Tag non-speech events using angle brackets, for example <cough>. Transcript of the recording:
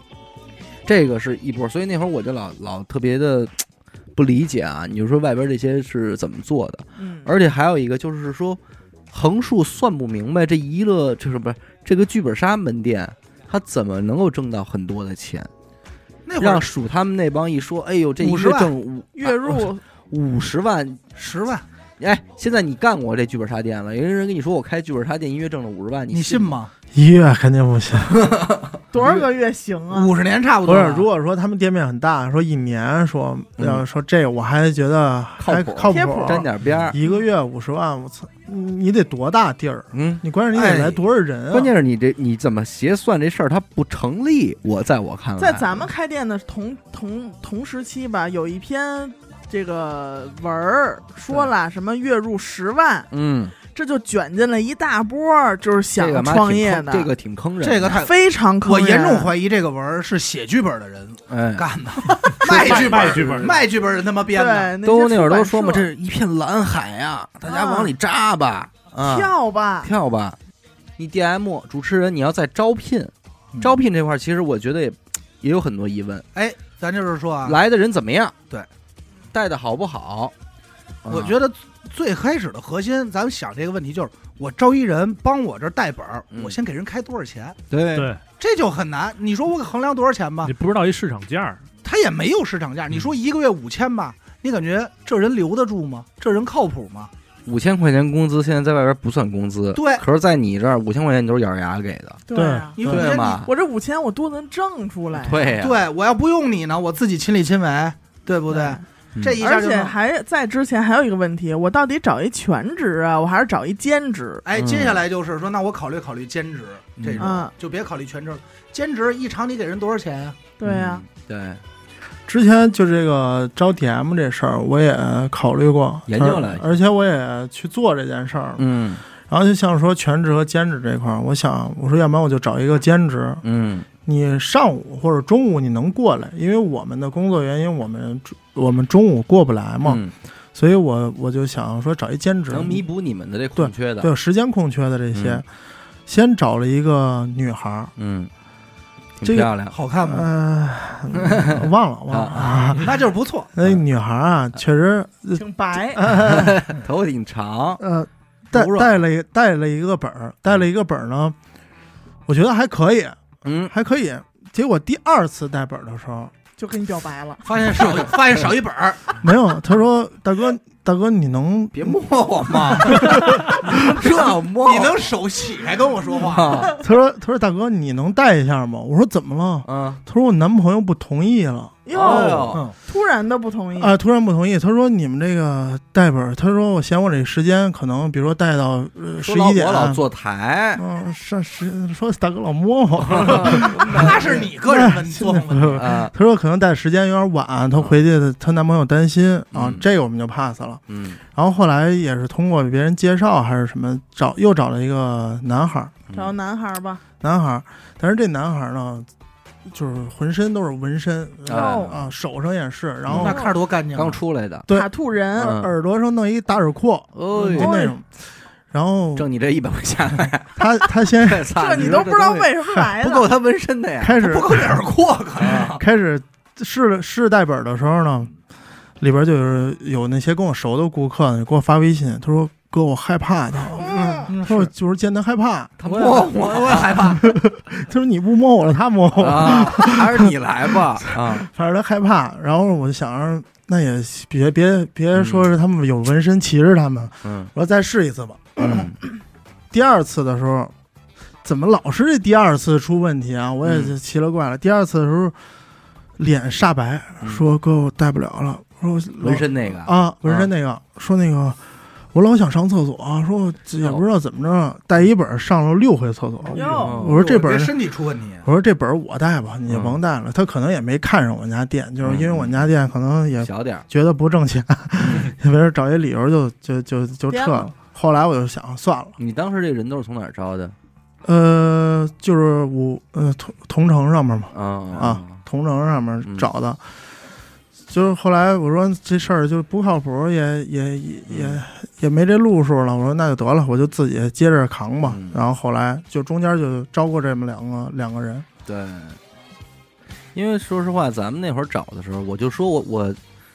这个是一波，所以那会儿我就老老特别的不理解啊，你就说外边这些是怎么做的，嗯，而且还有一个就是说，横竖算不明白这一乐就是不是这个剧本杀门店，它怎么能够挣到很多的钱？那会让儿数他们那帮一说，哎呦，这一50个万挣五月啊入五十万，十万，哎，现在你干过这剧本杀店了，有人跟你说我开剧本杀店一月挣了五十万，你信信？吗？一月肯定不行，多少个月行啊？五十年差不不多是吧，。如果说他们店面很大，说一年说嗯要说这，我还觉得还靠谱靠贴谱沾点边儿，一个月五十万，我操，你你得多大地儿？嗯。你关键你得来多少人嗯啊？关键是你这你怎么结算这事儿，它不成立。我在我看来，在咱们开店的同同同时期吧，有一篇这个文儿说了什么月入十万，嗯，这就卷进了一大波儿就是这个想妈创挺业坑的，这个挺坑人的，这个太，非常坑我人。严重怀疑这个文儿是写剧本的人哎，干的，卖剧卖本剧本，卖剧本人他妈编的，对，都些那会儿都说出版嘛，社这是一片蓝海啊，大家往里扎吧，啊，跳吧，跳吧。你 DM 主持人，你要在招聘，嗯招聘这块儿，其实我觉得也也有很多疑问，哎，咱就是说啊，来的人怎么样？对，带的好不好？啊我得觉得最开始的核心，咱们想这个问题就是，我招一人帮我这儿带本儿，嗯我先给人开多少钱，对，对这就很难。你说我衡量多少钱吧啊你，不知道一市场价儿，他也没有市场价。你说一个月五千吧，你感觉这人留得住吗？这人靠谱吗？五千块钱工资现在在外边不算工资，对可是在你这儿五千块钱你都是咬着牙给的，对啊你对首先你吗？我这五千我多能挣出来，对呀，对我要不用你呢，我自己亲力亲为，对不对？嗯这一下而就且弄还在之前还有一个问题，我到底找一全职啊，我还是找一兼职？哎，嗯接下来就是说，那我考虑考虑兼职这种，嗯就别考虑全职了。兼职一场你给人多少钱呀、对啊呀、嗯对，之前就这个招 TM 这事儿，我也考虑过，研究了而而且我也去做这件事儿了。嗯然后就像说全职和兼职这块儿，我想我说，要不然我就找一个兼职，嗯你上午或者中午你能过来，因为我们的工作原因，我们我们中午过不来嘛，嗯，所以我我就想说找一兼职，能弥补你们的这空缺的，对时间空缺的这些，嗯先找了一个女孩儿，嗯，挺这个漂亮，好看吗？嗯、 <laughs> 呃，忘了忘了啊，嗯那就是不错。那女孩儿啊，确实，挺白，头发挺长， <laughs> 呃，带柔软带了一带了一个本儿，带了一个本儿呢，我觉得还可以，嗯，还可以。结果第二次带本儿的 <laughs> 时候，就跟你表白了。 <laughs> 发现 <laughs> 少一，发现少一本儿，没有，他说大哥大哥，你 <laughs> 能别摸我嘛， <laughs> 这我摸你能手洗还跟我说话？啊？他说：“他说大哥，你能带一下吗？”我说：“怎么了嗯，？”他说：“我男朋友不同意了。哟、哎呦嗯”突然的不同意啊、突然不同意。他说：“你们这个带本儿，他说我嫌我这时间可能，比如说带到呃十说一、老11点啊我。老坐台，嗯，上十说大哥老摸我， <laughs> 那嗯 <laughs> 是你个人问题作风问题。啊，他说可能带时间有点晚，他回去她男朋友担心啊，嗯这个我们就 pass 了。嗯然后后来也是通过别人介绍还是什么找又找了一个男孩儿，找男孩吧，男孩儿，但是这男孩儿呢，就是浑身都是纹身哦啊，手上也是，然后嗯那看着多干净啊，刚出来的，对塔兔人、嗯耳朵上弄一打耳廓，哦嗯就那种。然后挣你这一百块钱来，他 <laughs> 他先操这你都不知道为什么来不的，够他纹身的呀，开始啊不够点儿过可能。开始试试带本的时候呢，里边就是有那些跟我熟的顾客呢，给我发微信，他说：“哥，我害怕他。”嗯，他说：“就是见他害怕。嗯他摸我我也害怕，”他说：“你不摸我了，他摸我。啊，还是你来吧啊，反正他害怕。然后我就想着，那也别别别说是他们有纹身歧视他们，嗯我说再试一次吧。嗯第二次的时候，怎么老是这第二次出问题啊？我也就奇了怪了。第二次的时候，脸煞白，嗯说哥我带不了了。我说老纹身那个，啊，纹身那个、说那个。我老想上厕所、说我这也不知道怎么着，带一本上了六回厕所。哟我说这本儿别身体出问题，啊我说这本儿我带吧，你就甭带了。他可能也没看上我们家店，就是因为我们家店可能也小点儿，觉得不挣钱， <laughs> 没事儿找一理由就就就就颠撤了嗯了。后来我就想算了，你当时这人都是从哪儿招的？呃，就是我呃同同城上面嘛，啊啊，同城上嗯面找的。就是后来我说这事儿就不靠谱，也也嗯也也也没这路数了。我说那就得了，我就自己接着扛吧。嗯然后后来就中间就招过这么两个两个人，对，因为说实话，咱们那会儿找的时候，我就说我我，